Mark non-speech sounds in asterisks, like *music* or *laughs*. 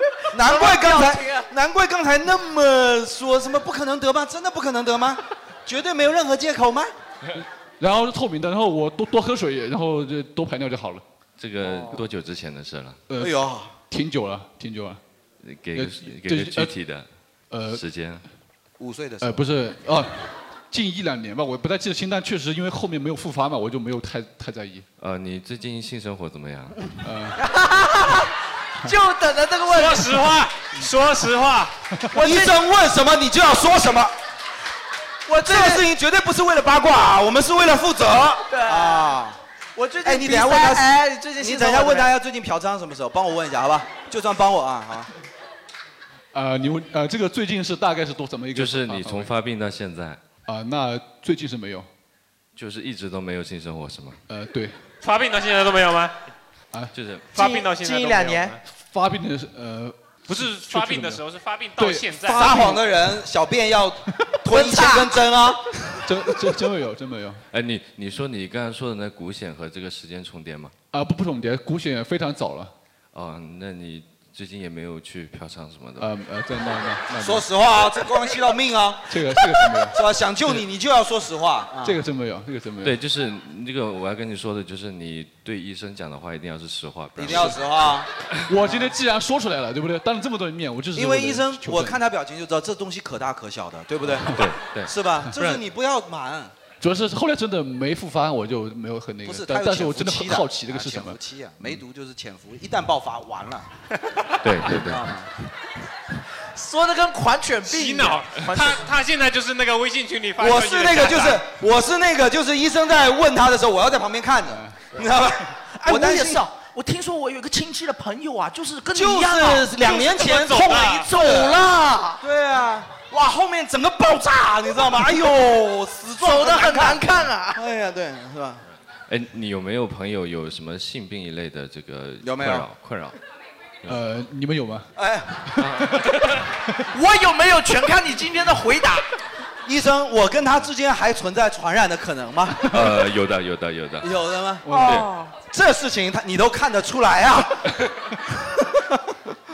难怪刚什么表情才啊，难怪刚才那么说什么不可能得吗？真的不可能得吗？绝对没有任何借口吗？然后是透明的，然后我多多喝水，然后就多排尿就好了。这个多久之前的事了？哎呃，，，挺久了，挺久了。给个呃给个对具体的呃时间。五岁的呃，不是啊， *laughs* 近一两年吧，我不太记得清，但确实因为后面没有复发嘛，我就没有太太在意。呃，你最近性生活怎么样？ *laughs* 就等着这个问题。说实话，说实话， *laughs* 我医生问什么你就要说什么。我这个事情绝对不是为了八卦啊，我们是为了负责。对啊，我最近哎，你等一下问他，鼻塞哎，你最近你性等一生下活问怎么他样要最近嫖娼什么时候，帮我问一下，好吧？就算帮我啊，好吧。啊，你问呃，这个最近是大概是多怎么一个？就是你从发病到现在，啊，那最近是没有。就是一直都没有性生活是吗？呃，对，发病到现在都没有吗？啊，就是发病到现在都没有吗近一两年，发病的是呃，不是发病的时候，是发病到对现在。撒谎的人小便要吞一 *laughs* 千根针 *laughs* 啊。真真真没有，真没有。哎，你你说你刚才说的那股险和这个时间重叠吗？啊，不不重叠，骨血非常早了。哦，那你最近也没有去嫖娼什么的？呃呃，在那那那说实话啊，这关系到命啊。这个这个是没有，是吧？想救你，你就要说实话。啊这个真没有，这个真没有。对，就是那个我要跟你说的，就是你对医生讲的话一定要是实话，不然一定要实话啊。我今天既然说出来了，对不对？当着这么多人面，我就是因为医生，求我证看他表情就知道这东西可大可小的，对不对？对对是吧？不就然是你不要瞒，主要是后来真的没复发，我就没有很那不是个。但他有但是我潜真的伏期很的好奇这个啊是什么潜伏。期啊，梅毒就是潜伏，一旦爆发完 *laughs* 了。对对对。啊说的跟狂犬病洗一样脑，他他现在就是那个微信群里发消我息的是那个，就渣是男我是那个，就是医生在问他的时候，我要在旁边看着，你知道吧？哎，我担也心是啊。我听说我有一个亲戚的朋友啊，就是跟你就是一样啊，两年前就是这么走的走了。对啊，哇，后面整个爆炸，你知道 *laughs* 吗？哎呦，死状走的很难看啊。哎呀，对，是吧？哎，你有没有朋友有什么性病一类的这个有没困有扰困扰？呃，你们有吗？我有没有全看你今天的回答？ *laughs* 医生，我跟他之间还存在传染的可能吗？呃，有的有的有的。嗯有的吗？哦，这事情他你都看得出来啊？